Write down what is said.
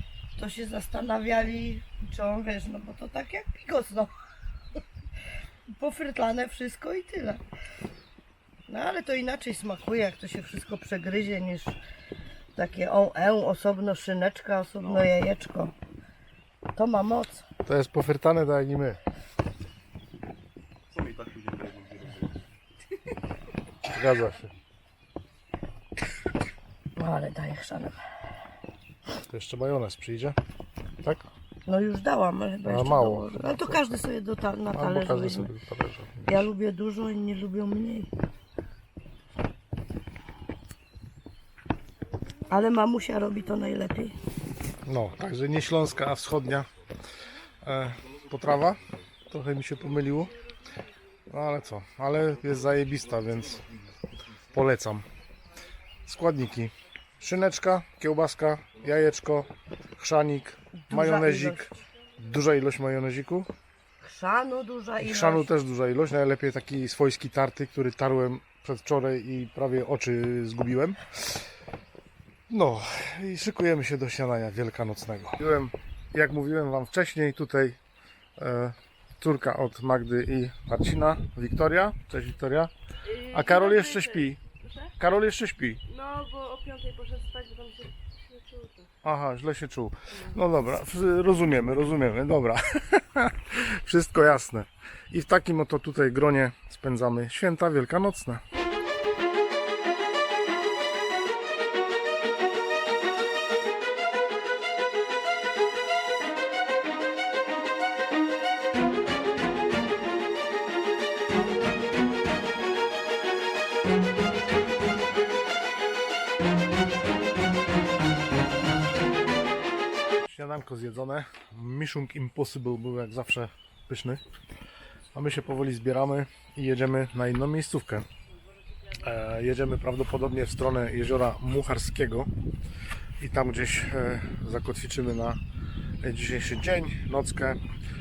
To się zastanawiali, czy on wiesz, no bo to tak jak pigos, no. Pofrytlane wszystko i tyle. No ale to inaczej smakuje, jak to się wszystko przegryzie, niż takie o, e, osobno szyneczka, osobno jajeczko. To ma moc. To jest pofyrtane tak jak i my. Zgadza się. No ale daje chrzanem. To jeszcze majonez przyjdzie. No już dałam, ale chyba A, jeszcze mało. dołożę. Ale to każdy sobie do ta, na Albo talerz każdy weźmie. sobie talerze. Ja lubię dużo, inni lubią mniej. Ale mamusia robi to najlepiej. No, także nie śląska, a wschodnia e, potrawa. Trochę mi się pomyliło. No ale co, ale jest zajebista, więc polecam. Składniki. Szyneczka, kiełbaska, jajeczko, chrzanik, Duża majonezik, ilość. duża ilość majoneziku. Chrzanu duża I ilość. chrzanu też duża ilość, najlepiej taki swojski tarty, który tarłem przedwczoraj i prawie oczy zgubiłem. No i szykujemy się do śniadania wielkanocnego. Byłem, jak mówiłem Wam wcześniej, tutaj e, córka od Magdy i Marcina, Wiktoria. Cześć Wiktoria. Yy, A Karol jeszcze śpi. Karol jeszcze śpi. No, bo o piątej poszedł spać, bo tam się. Aha, źle się czuł. No dobra, rozumiemy, rozumiemy, dobra. Wszystko jasne. I w takim oto tutaj gronie spędzamy święta wielkanocne. Śniadanko zjedzone. Mission Impossible był jak zawsze pyszny. A my się powoli zbieramy i jedziemy na inną miejscówkę. E, jedziemy prawdopodobnie w stronę jeziora Mucharskiego i tam gdzieś e, zakotwiczymy na dzisiejszy dzień, nockę.